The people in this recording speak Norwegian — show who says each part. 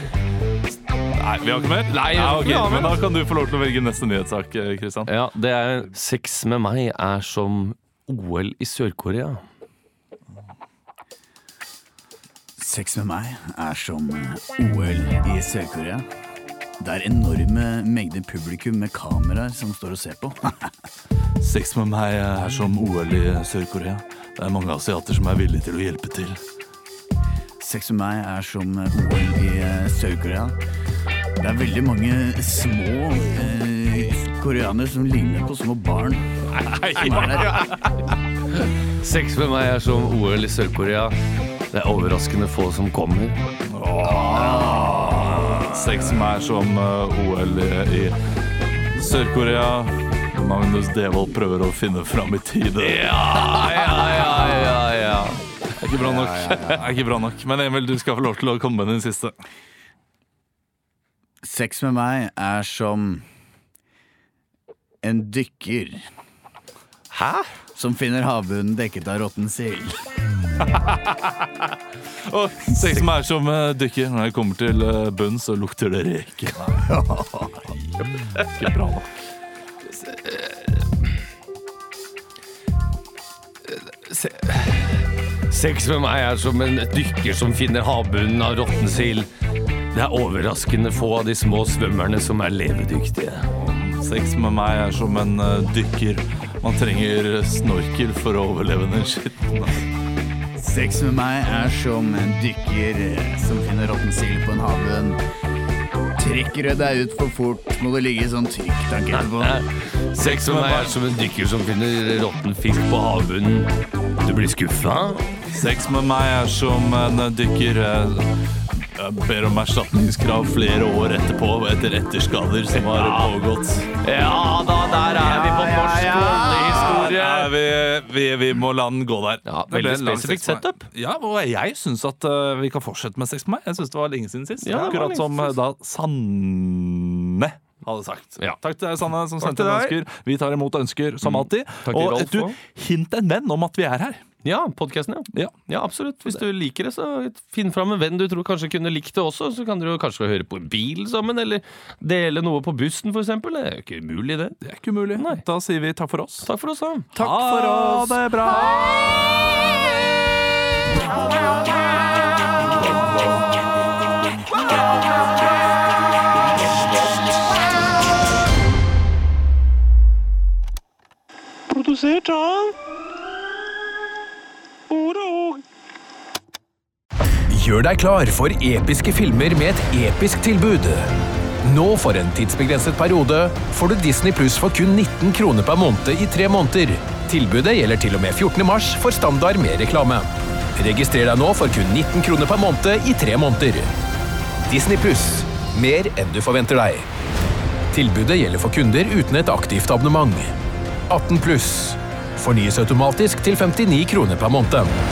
Speaker 1: Nei, vi har ikke mer?
Speaker 2: Nei,
Speaker 1: ja, ok,
Speaker 2: vi har mer.
Speaker 1: Men da kan du få lov til å velge neste nyhetssak, eh, Kristian.
Speaker 2: Ja, det er Sex med meg er som OL i Sør-Korea.
Speaker 3: Sex med meg er som OL i Sør-Korea. Det er enorme mengder publikum med kameraer som står og ser på.
Speaker 1: Sex med meg er som OL i Sør-Korea. Det er mange asiater som er villige til å hjelpe til.
Speaker 3: Sex med meg er som OL i eh, Sør-Korea. Det er veldig mange små eh, koreanere som ligner på små barn. Som er der.
Speaker 2: Sex med meg er som OL i Sør-Korea. Det er overraskende få som kommer.
Speaker 1: Sex med meg er som eh, OL i i Sør-Korea. Magnus Devold prøver å finne fram i tide. Det er ikke bra nok. Det er ikke bra nok. Men Emil, du skal få lov til å komme med din siste.
Speaker 3: Sex med meg er som en dykker
Speaker 2: Hæ?
Speaker 3: som finner havbunnen dekket av råtten sild.
Speaker 1: Og sex med meg er som eh, dykker. Når jeg kommer til eh, bunn, så lukter det reke. Ikke bra nok.
Speaker 2: Sex med meg er som en dykker som finner havbunnen av råtten sild. Det er overraskende få av de små svømmerne som er levedyktige.
Speaker 1: Sex med meg er som en eh, dykker. Man trenger snorkel for å overleve den skitten. ass.
Speaker 3: Sex med meg er som en dykker eh, som finner råtten sild på en havbunn. Trekker du deg ut for fort, må du ligge sånn trygt ankert på.
Speaker 2: Sex med meg er som en dykker som finner råtten fisk på havbunnen. Du blir skuffa?
Speaker 1: Sex med meg er som en eh, dykker. eh, Jeg ber om erstatningskrav flere år etterpå etter etterskader som har pågått.
Speaker 2: Ja da, der er vi på norsk
Speaker 1: Nei,
Speaker 2: oljehistorie.
Speaker 1: vi, vi, vi må la den gå der.
Speaker 2: Ja,
Speaker 1: Det ble
Speaker 2: veldig
Speaker 1: en lang
Speaker 2: spesifikt
Speaker 1: sex med meg.
Speaker 2: setup.
Speaker 1: Ja, og jeg syns at eh, vi kan fortsette med sex med meg. Jeg syns det var lenge siden sist.
Speaker 2: Ja, det var
Speaker 1: Akkurat
Speaker 2: lenge
Speaker 1: som
Speaker 2: siden
Speaker 1: eh, da eh, Sanne hadde sagt.
Speaker 2: Ja.
Speaker 1: Takk til deg, Sanne, som
Speaker 2: Takk
Speaker 1: sendte inn
Speaker 2: til deg. Mm.
Speaker 1: ønsker. Vi tar imot ønsker som alltid.
Speaker 2: Takk til
Speaker 1: Og
Speaker 2: Rolf
Speaker 1: du,
Speaker 2: også.
Speaker 1: hint en venn om at vi er her.
Speaker 2: Ja, podkasten, ja.
Speaker 1: Ja.
Speaker 2: Ja, absolutt. Hvis du liker det, så finn fram en venn du tror kanskje kunne likt det også. Så kan dere jo kanskje høre på en bil sammen, eller dele noe på bussen, for eksempel. Det er jo ikke umulig, det.
Speaker 1: Det er ikke umulig. Da sier vi takk for oss.
Speaker 2: Takk for oss, da.
Speaker 1: Takk for oss. Ha det bra.
Speaker 4: Produsert av Ordet og
Speaker 5: Gjør deg klar for episke filmer med et episk tilbud. Nå for en tidsbegrenset periode får du Disney Pluss for kun 19 kroner per måned i tre måneder. Tilbudet gjelder til og med 14. mars for standard med reklame. Registrer deg nå for kun 19 kroner per måned i tre måneder. Disney Pluss. Mer enn du forventer deg. Tilbudet gjelder for kunder uten et aktivt abonnement. 18 pluss. Fornyes automatisk til 59 kroner per måned.